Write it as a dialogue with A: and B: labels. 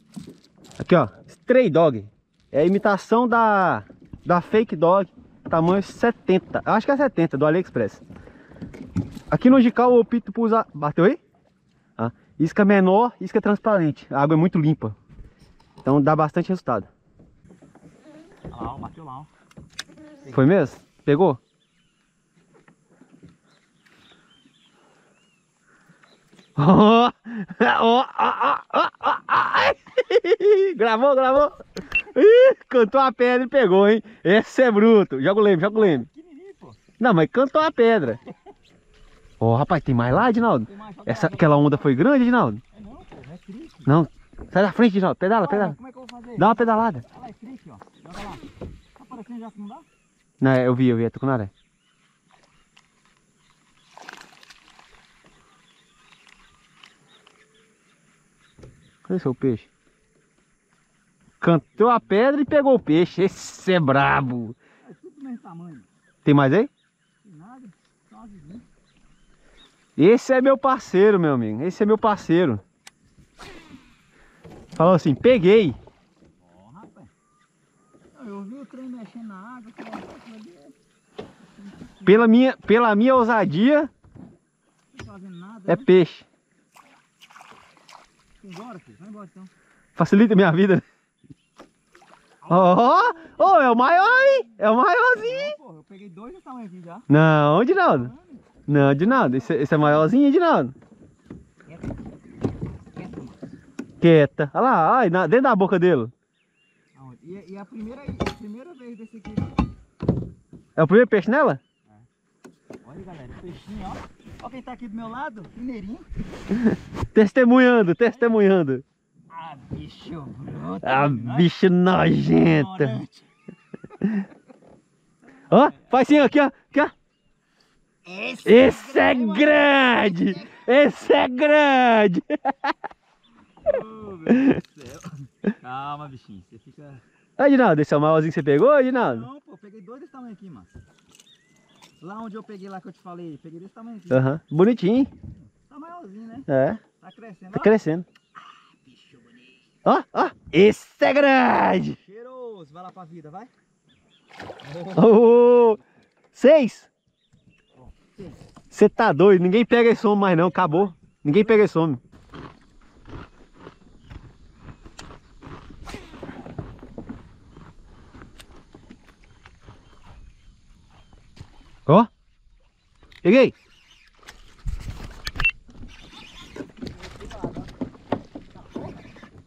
A: Aqui, ó. Stray Dog. É a imitação da, da Fake Dog. Tamanho 70. Acho que é 70, do AliExpress. Aqui no Gical eu opto por usar... Bateu aí? Ah, isca menor, isca transparente. A água é muito limpa. Então dá bastante resultado.
B: Olha lá, bateu lá.
A: Foi mesmo? Pegou? Ó, ó, ó, ó, ó, ó. Gravou, gravou. Ih, cantou a pedra e pegou, hein? Esse é bruto. Joga o leme, joga o leme. Não, mas cantou a pedra. Ó, rapaz, tem mais lá, Edinaldo?
B: Tem mais, joga
A: Essa,
B: lá.
A: aquela onda foi grande, Edinaldo?
B: É não, pô. É trick.
A: Não. Sai da frente, Edinaldo. Pedala, pedala.
B: Como é que eu vou fazer?
A: Dá uma pedalada.
B: Olha lá, é trick, ó. Joga lá. Tá parecendo já que não dá?
A: Não, eu vi, eu vi. É tucunaré. Cadê seu peixe? Cantou a pedra e pegou o peixe. Esse é brabo.
B: É tudo do mesmo tamanho.
A: Tem mais aí?
B: Tem nada. Só.
A: Esse é meu parceiro, meu amigo. Esse é meu parceiro. Falou assim, peguei.
B: Ó, rapaz. Não, Eu vi o trem mexendo na água. falei, "Ah, aquilo ali é-
A: Pela minha, pela minha ousadia,
B: nada.
A: é
B: né?
A: peixe.
B: Embora, filho. Vai embora então.
A: Facilita a minha vida. Ó, oh, é o maior, hein? É o maiorzinho.
B: Não, porra, eu peguei dois desse tamanho aqui já.
A: Não, Edinaldo. Não, Edinaldo. Esse, esse é maiorzinho, Edinaldo. Quieta. Olha lá, ai, dentro da boca dele.
B: E, e a primeira, a primeira vez desse aqui.
A: É o primeiro peixe nela?
B: Olha, galera, peixinho, ó. Ó quem tá aqui do meu lado, mineirinho.
A: Testemunhando, testemunhando.
B: Ah, bicho bruto.
A: Ah, bicho nojenta.
B: ignorante.
A: Ó, faz assim, ó, aqui, ó. Aqui, ó.
B: Esse,
A: Esse é
B: grande, mano.
A: grande! Esse é grande!
B: Oh, meu céu. Calma, bichinho. Você fica.
A: Ó, Edinaldo, esse é o maiorzinho que você pegou, Edinaldo?
B: Não, pô, peguei dois desse tamanho aqui, mano. Lá onde eu peguei lá que eu te falei, peguei desse tamanho aqui.
A: Aham, bonitinho.
B: Tá maiorzinho, né?
A: É,
B: Tá crescendo.
A: tá
B: ó.
A: crescendo. Ó, ó, esse é grande!
B: Cheiroso. Vai lá pra vida, vai.
A: Ô, seis! Você tá doido, ninguém pega esse homem mais não, acabou. Ninguém pega esse homem. Peguei!